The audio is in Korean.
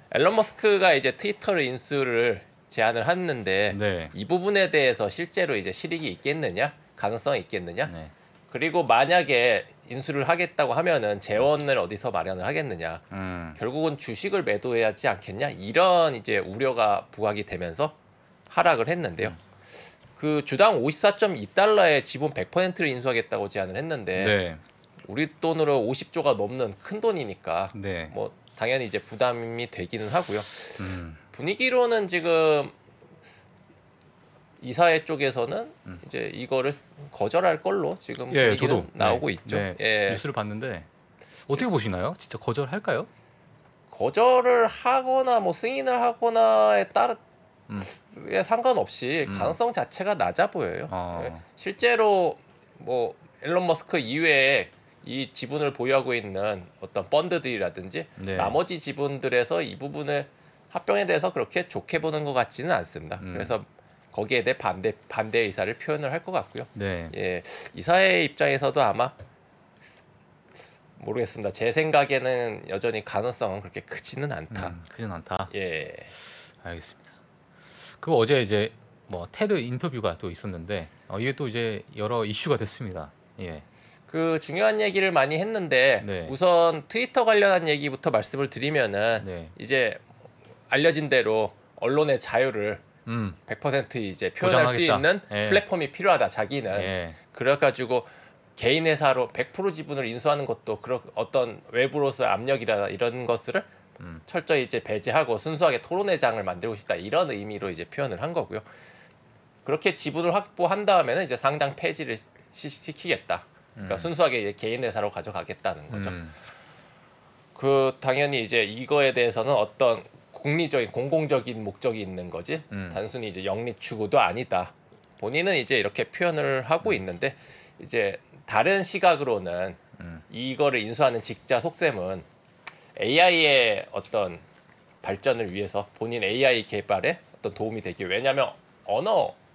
앨런 머스크가 이제 트위터를 인수를 제안을 했는데 네, 이 부분에 대해서 실제로 이제 실익이 있겠느냐, 가능성이 있겠느냐, 네, 그리고 만약에 인수를 하겠다고 하면은 재원을 어디서 마련을 하겠느냐, 음, 결국은 주식을 매도해야 하지 않겠냐? 이런 이제 우려가 부각이 되면서 하락을 했는데요. 그 주당 54.2달러에 지분 100%를 인수하겠다고 제안을 했는데 네, 우리 돈으로 50조가 넘는 큰 돈이니까 네, 뭐 당연히 이제 부담이 되기는 하고요. 음, 분위기로는 지금 이사회 쪽에서는 음. 이제 이거를 거절할 걸로 지금 예, 저도 나오고 네, 있죠. 네, 예. 뉴스를 봤는데 어떻게 보시나요? 진짜 거절할까요? 거절을 하거나 뭐 승인을 하거나에 따라 음. 에 상관없이 음. 가능성 자체가 낮아 보여요. 아. 예. 실제로 뭐 앨런 머스크 이외에 이 지분을 보유하고 있는 어떤 펀드들이라든지 네. 나머지 지분들에서 이 부분을 합병에 대해서 그렇게 좋게 보는 것 같지는 않습니다. 음. 그래서 거기에 대해 반대 반대 의사를 표현을 할 것 같고요. 네, 예, 이사회 입장에서도 아마 모르겠습니다. 제 생각에는 여전히 가능성은 그렇게 크지는 않다. 음, 크진 않다. 예, 알겠습니다. 그 어제 이제 뭐 테드 인터뷰가 또 있었는데 어, 이게 또 이제 여러 이슈가 됐습니다. 예, 그 중요한 얘기를 많이 했는데 네. 우선 트위터 관련한 얘기부터 말씀을 드리면은 네, 이제 알려진 대로 언론의 자유를 음, 100% 이제 표현할 수 보장하겠다. 있는 예. 플랫폼이 필요하다. 자기는 예, 그래 가지고 개인 회사로 100% 지분을 인수하는 것도 그런 어떤 외부로서 압력이나 이런 것들을 음. 철저히 이제 배제하고 순수하게 토론회장을 만들고 싶다 이런 의미로 이제 표현을 한 거고요. 그렇게 지분을 확보한 다음에는 이제 상장 폐지를 시, 시키겠다. 그러니까 순수하게 이제 개인 회사로 가져가겠다는 거죠. 음. 그 당연히 이제 이거에 대해서는 어떤 공리적인 공공적인 목적이 있는 거지 음. 단순히 이제 영리 추구도 아니다. 본인은 이제 이렇게 표현을 하고 있는데 이제 다른 시각으로는 음. 이거를 인수하는 직자 속셈은 AI의 어떤 발전을 위해서 본인 AI 개발에 어떤 도움이 되기 왜냐하면 언어